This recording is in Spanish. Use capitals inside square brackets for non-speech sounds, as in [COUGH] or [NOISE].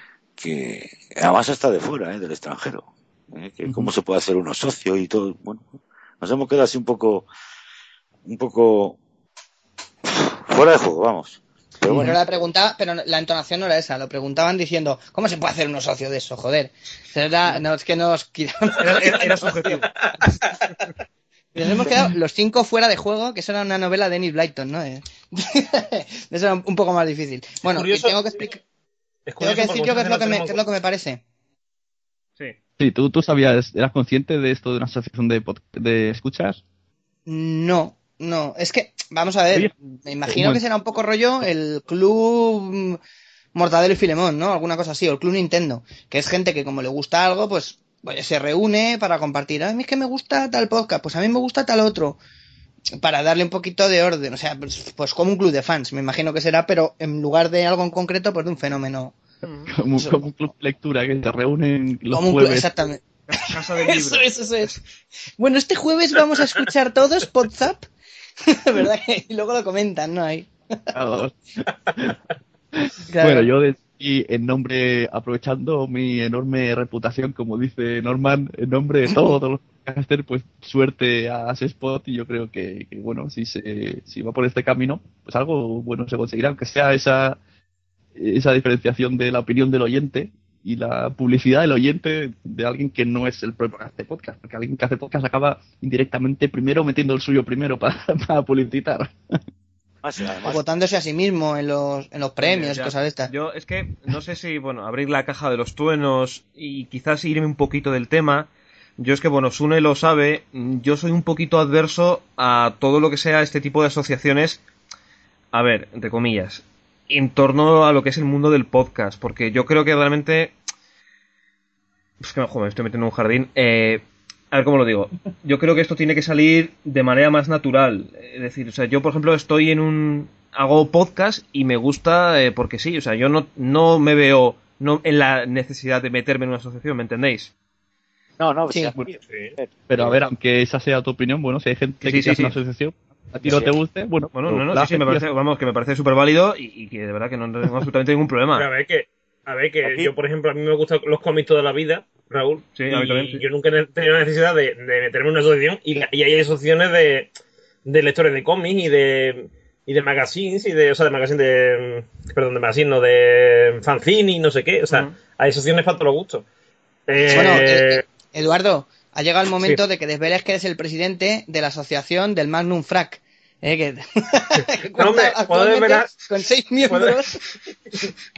que además hasta de fuera, ¿eh? del extranjero. ¿eh? Que cómo se puede hacer uno socio y todo. Bueno, nos hemos quedado así un poco, un poco fuera de juego, vamos. Pero bueno, Pero la pregunta, pero la entonación no era esa, lo preguntaban diciendo, ¿cómo se puede hacer uno socio de eso? Joder. Era- no, es que nos quitamos. Era, era- era subjetivo. [LAUGHS] Nos hemos quedado los cinco fuera de juego, que eso era una novela de Enid Blyton, ¿no? Eh, [LAUGHS] eso era un poco más difícil. Bueno, curioso- tengo que explicar, tengo que decir yo qué es lo que me, qué es lo que me parece. Sí. Sí, ¿tú, tú sabías, eras consciente de esto de una asociación de, de escuchas? No, no, es que, vamos a ver, Oye, me imagino que será un poco rollo el club Mortadelo y Filemón, ¿no? Alguna cosa así, o el club Nintendo, que es gente que como le gusta algo, pues pues, se reúne para compartir. A mí es que me gusta tal podcast, pues a mí me gusta tal otro. Para darle un poquito de orden. O sea, pues, pues como un club de fans, me imagino que será, pero en lugar de algo en concreto, pues de un fenómeno. Como, Eso. como un club de lectura que se reúnen los Como un club, jueves. exactamente. Casa de libros. Eso es, eso es. Bueno, este jueves vamos a escuchar todos WhatsApp. [LAUGHS] ¿Verdad? que- Y luego lo comentan, ¿no? Ahí. Claro. Claro. Bueno, yo de- y en nombre, aprovechando mi enorme reputación, como dice Norman, en nombre de todos los podcasters, pues suerte a Spot y yo creo que, que, bueno, si se, si va por este camino, pues algo bueno se conseguirá, aunque sea esa, esa diferenciación de la opinión del oyente y la publicidad del oyente de alguien que no es el propio que hace podcast, porque alguien que hace podcast acaba indirectamente primero metiendo el suyo primero para, [LAUGHS] para publicitar. O votándose a sí mismo en los, en los premios cosas de estas. Yo es que no sé si, bueno, abrir la caja de los truenos y quizás irme un poquito del tema. Yo es que, bueno, Sune lo sabe, yo soy un poquito adverso a todo lo que sea este tipo de asociaciones, a ver, entre comillas, en torno a lo que es el mundo del podcast, porque yo creo que realmente... Es que, joder, me estoy metiendo en un jardín. Eh, a ver cómo lo digo. Yo creo que esto tiene que salir de manera más natural. Es decir, o sea, yo, por ejemplo, estoy en un. Hago podcast y me gusta eh, porque sí. O sea, yo no, no me veo no en la necesidad de meterme en una asociación, ¿me entendéis? no, no, Sí. sí, Pero a ver, aunque esa sea tu opinión, bueno, si hay gente Sí, que sí, hace sí, una asociación, a ti no Sí. te guste, bueno, Bueno, no, no, la sí, sí, me y parece, vamos, que me parece súper válido y, y que de verdad que no tengo absolutamente ningún Pero a problema. ver que, a ver que Aquí- yo, por ejemplo, a mí me gustan los cómics toda la vida, Raúl. Sí, a mí y también, sí. yo nunca he tenido necesidad de, de meterme en una asociación y, la- y hay asociaciones de, de lectores de cómics y de y de magazines y de, o sea, de magazines de, perdón, de magazine, no, de fanzine y no sé qué, o sea, Ujú. hay asociaciones para todos los gustos. Eh, Bueno, eh, Eduardo, ha llegado el momento Sí. de que desveles que eres el presidente de la asociación del Magnum Frac. ¿eh? que, [LAUGHS] No, hombre, puedo desvelar- con seis miembros.